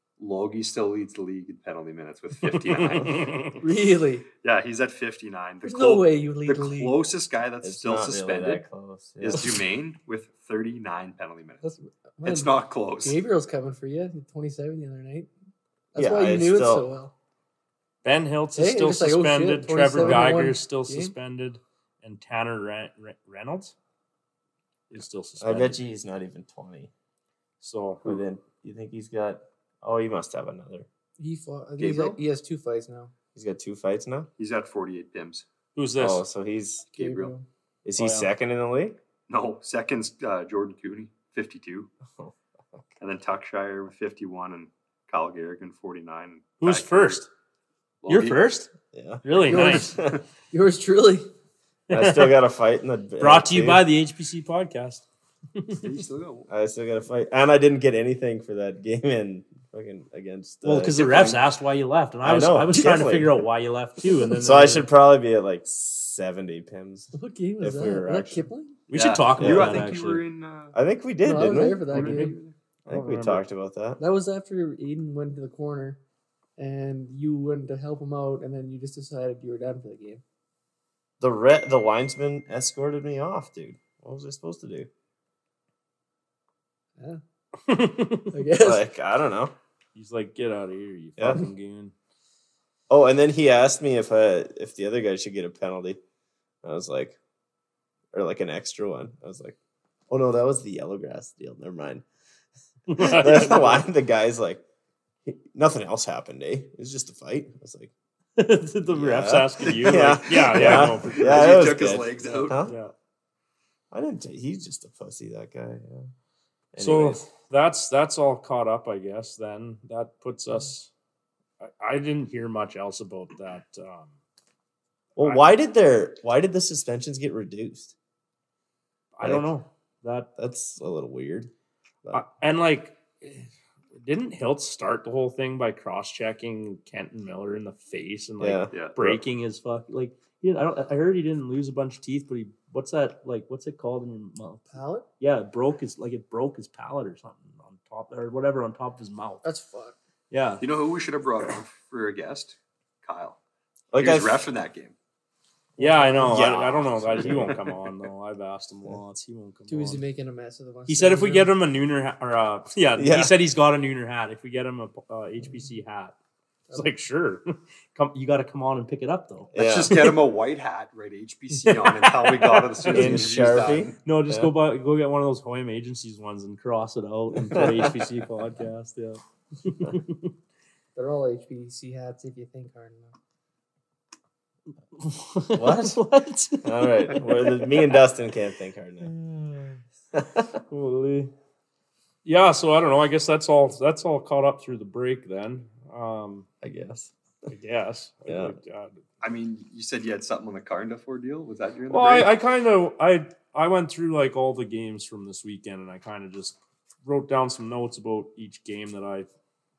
Logie still leads the league in penalty minutes with 59. Really? yeah, he's at 59. The There's clo- no way you lead The the league. closest guy that's still suspended close. is Dumaine with 39 penalty minutes. That's, man, it's not close. Gabriel's coming for you. He's 27 the other night. That's Yeah, why you it's knew it so still- well. ben hiltz Hey, is still it's like, oh shit, suspended trevor 27 to geiger one is still game. suspended and tanner Re- Re- reynolds is still I suspended bet you he's not even twenty. so But then you think he's got? Oh, he must have another. He fought. I think he's Gabriel? at- he has two fights now. He's got two fights now. He's at 48 pims. who's this Oh, so he's Gabriel. is Oh, he yeah. second in the league? No, second's uh, Jordan Cooney, 52. Oh, fuck. And then Tuckshire with 51 and Kyle Garrigan, 49. who's Pat first Curry. you're Logie- first Yeah. really Yours. nice Yours truly. I still got a fight in the brought to you by the hpc podcast Uh, Yeah, you still go. I still got a fight, and I didn't get anything for that game in fucking against. Well, uh, because the Kipling. refs asked why you left, and I I was I, know, was trying to definitely. figure out why you left too. And then So I should probably be at like seventy pims. What game If was that? we were was that actually- Kipling? we Yeah, should talk about you, I that. think actually. you were in. Uh, I think we did, no, I didn't was we? there for that Porter, game. you were there? I think I we don't talked about that. That was after Aiden went to the corner, and you went to help him out, and then you just decided you were done for the game. The re- the linesman escorted me off, dude. What was I supposed to do? I guess. Like I don't know. He's like, get out of here, you Yeah. fucking goon. Oh, and then he asked me if I if the other guy should get a penalty. I was like, or like an extra one. I was like, oh no, that was the yellow grass deal. Never mind. That's the line. The guy's like, nothing else happened, eh? It was just a fight. I was like, Did the refs Yeah. asking you? like, Yeah. yeah, yeah, Yeah. no, for sure. Yeah, He it was took his good. legs out. huh? Yeah. I didn't. T- he's just a pussy. That guy. Yeah. So Anyways, that's that's all caught up, I guess. Then that puts us. I, I didn't hear much else about that. Um, well, why did their why did the suspensions get reduced? I don't Like- know that, That's a little weird. But I, and like, eh, didn't Hilt start the whole thing by cross-checking Kenton Miller in the face and like yeah, Yeah. breaking his fuck. Like he didn't, I don't. I heard he didn't lose a bunch of teeth, but he what's that like? What's it called in your mouth? Pallet? Yeah, it broke his like it broke his palate or something on top or whatever on top of his mouth. That's fucked. Yeah, You know who we should have brought on for a guest? Kyle. like he was I ref in that game. yeah, I know. Yeah. I, I don't know. I, he won't come on though. I've asked him lots. He won't come Too busy on. making a mess of the he said if we get him a nooner hat or uh yeah, Yeah. he said he's got a nooner hat. If we get him a uh, HBC hat, it's like sure, come you got to come on and pick it up though. Let's Yeah. just get him a white hat, write HBC on, and tell we got it as soon as the in interview's Sharpie. done. No, just Yeah. go buy, go get one of those home agencies ones and cross it out and put HBC podcast. Yeah. They're all HBC hats if you think hard enough. what? what? All right. Well, the- me and Dustin can't think hard enough. Holy. Yeah, so I don't know. I guess that's all. That's all caught up through the break. Then, um, I guess. I guess. Yeah. Uh, I mean, you said you had something on the Cardiff ordeal. Was that during the well, break? I, I kind of i I went through like all the games from this weekend, and I kind of just wrote down some notes about each game that I